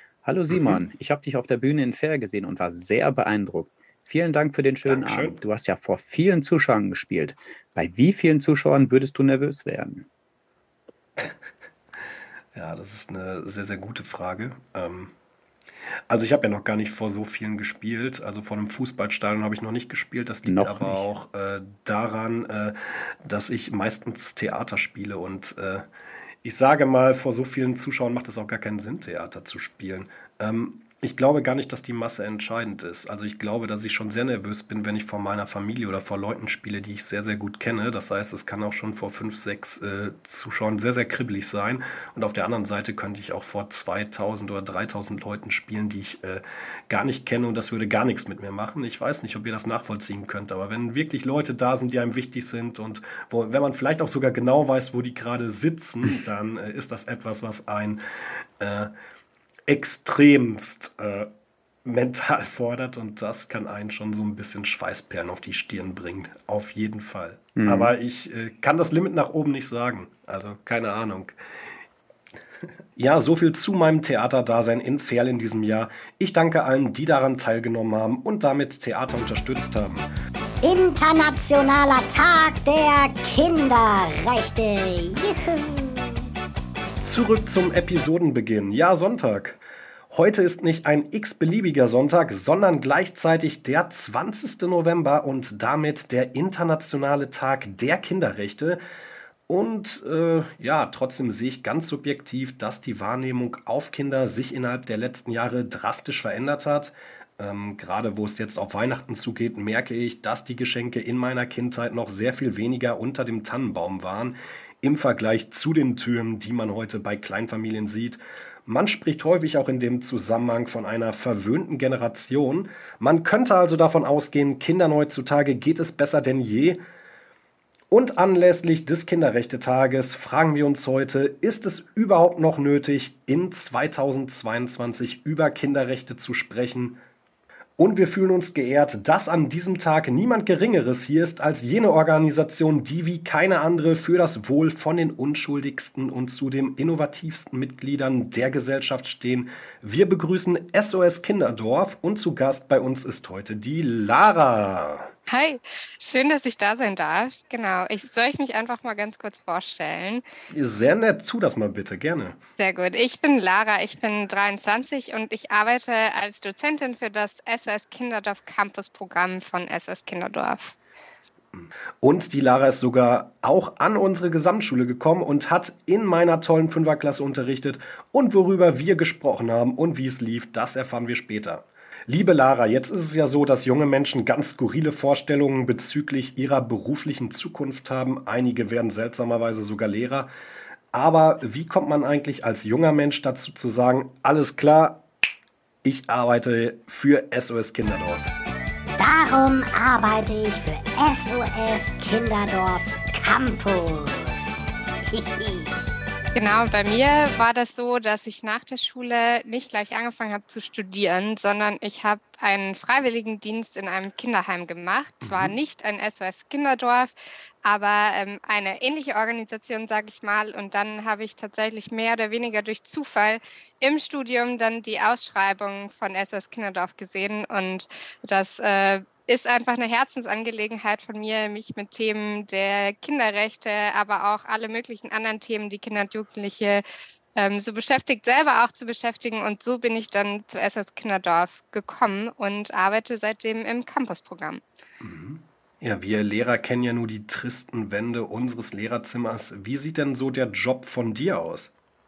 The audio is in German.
Hallo Simon, ich habe dich auf der Bühne in Fair gesehen und war sehr beeindruckt. Vielen Dank für den schönen Dankeschön. Abend. Du hast ja vor vielen Zuschauern gespielt. Bei wie vielen Zuschauern würdest du nervös werden? Ja, das ist eine sehr, sehr gute Frage. Ähm, also ich habe ja noch gar nicht vor so vielen gespielt. Also vor einem Fußballstadion habe ich noch nicht gespielt. Das liegt Noch aber nicht. auch äh, daran, äh, dass ich meistens Theater spiele. Und äh, ich sage mal, vor so vielen Zuschauern macht es auch gar keinen Sinn, Theater zu spielen. Ähm, ich glaube gar nicht, dass die Masse entscheidend ist. Also ich glaube, dass ich schon sehr nervös bin, wenn ich vor meiner Familie oder vor Leuten spiele, die ich sehr, sehr gut kenne. Das heißt, es kann auch schon vor fünf, sechs äh, Zuschauern sehr, sehr kribbelig sein. Und auf der anderen Seite könnte ich auch vor 2000 oder 3000 Leuten spielen, die ich äh, gar nicht kenne und das würde gar nichts mit mir machen. Ich weiß nicht, ob ihr das nachvollziehen könnt, aber wenn wirklich Leute da sind, die einem wichtig sind und wo, wenn man vielleicht auch sogar genau weiß, wo die gerade sitzen, dann äh, ist das etwas, was ein äh, extremst äh, mental fordert und das kann einen schon so ein bisschen Schweißperlen auf die Stirn bringen. Auf jeden Fall. Aber ich äh, kann das Limit nach oben nicht sagen. Also keine Ahnung. Ja, so viel zu meinem Theaterdasein in Ferl in diesem Jahr. Ich danke allen, die daran teilgenommen haben und damit Theater unterstützt haben. Internationaler Tag der Kinderrechte. Juhu. Zurück zum Episodenbeginn. Ja, Sonntag. Heute ist nicht ein x-beliebiger Sonntag, sondern gleichzeitig der 20. November und damit der internationale Tag der Kinderrechte. Und äh, ja, trotzdem sehe ich ganz subjektiv, dass die Wahrnehmung auf Kinder sich innerhalb der letzten Jahre drastisch verändert hat. Ähm, Gerade wo es jetzt auf Weihnachten zugeht, merke ich, dass die Geschenke in meiner Kindheit noch sehr viel weniger unter dem Tannenbaum waren im Vergleich zu den Türmen, die man heute bei Kleinfamilien sieht. Man spricht häufig auch in dem Zusammenhang von einer verwöhnten Generation. Man könnte also davon ausgehen, Kindern heutzutage geht es besser denn je. Und anlässlich des Kinderrechtetages fragen wir uns heute, ist es überhaupt noch nötig, in 2022 über Kinderrechte zu sprechen? Und wir fühlen uns geehrt, dass an diesem Tag niemand Geringeres hier ist als jene Organisation, die wie keine andere für das Wohl von den unschuldigsten und zudem innovativsten Mitgliedern der Gesellschaft stehen. Wir begrüßen SOS Kinderdorf und zu Gast bei uns ist heute die Lara. Hi, schön, dass ich da sein darf. Genau, ich soll ich mich einfach mal ganz kurz vorstellen. Sehr nett, tu das mal bitte, gerne. Sehr gut. Ich bin Lara, ich bin 23 und ich arbeite als Dozentin für das SOS Kinderdorf Campus Programm von SOS Kinderdorf. Und die Lara ist sogar auch an unsere Gesamtschule gekommen und hat in meiner tollen Fünferklasse unterrichtet. Und worüber wir gesprochen haben und wie es lief, das erfahren wir später. Liebe Lara, jetzt ist es ja so, dass junge Menschen ganz skurrile Vorstellungen bezüglich ihrer beruflichen Zukunft haben. Einige werden seltsamerweise sogar Lehrer. Aber wie kommt man eigentlich als junger Mensch dazu zu sagen, alles klar, ich arbeite für SOS Kinderdorf? Darum arbeite ich für SOS Kinderdorf Campus. Genau, bei mir war das so, dass ich nach der Schule nicht gleich angefangen habe zu studieren, sondern ich habe einen Freiwilligendienst in einem Kinderheim gemacht. Zwar mhm. nicht ein SOS Kinderdorf, aber ähm, eine ähnliche Organisation, sage ich mal. Und dann habe ich tatsächlich mehr oder weniger durch Zufall im Studium dann die Ausschreibung von SOS Kinderdorf gesehen und das äh, ist einfach eine Herzensangelegenheit von mir, mich mit Themen der Kinderrechte, aber auch alle möglichen anderen Themen, die Kinder und Jugendliche ähm, so beschäftigt, selber auch zu beschäftigen. Und so bin ich dann zu SS Kinderdorf gekommen und arbeite seitdem im Campusprogramm. Mhm. Ja, wir Lehrer kennen ja nur die tristen Wände unseres Lehrerzimmers. Wie sieht denn so der Job von dir aus?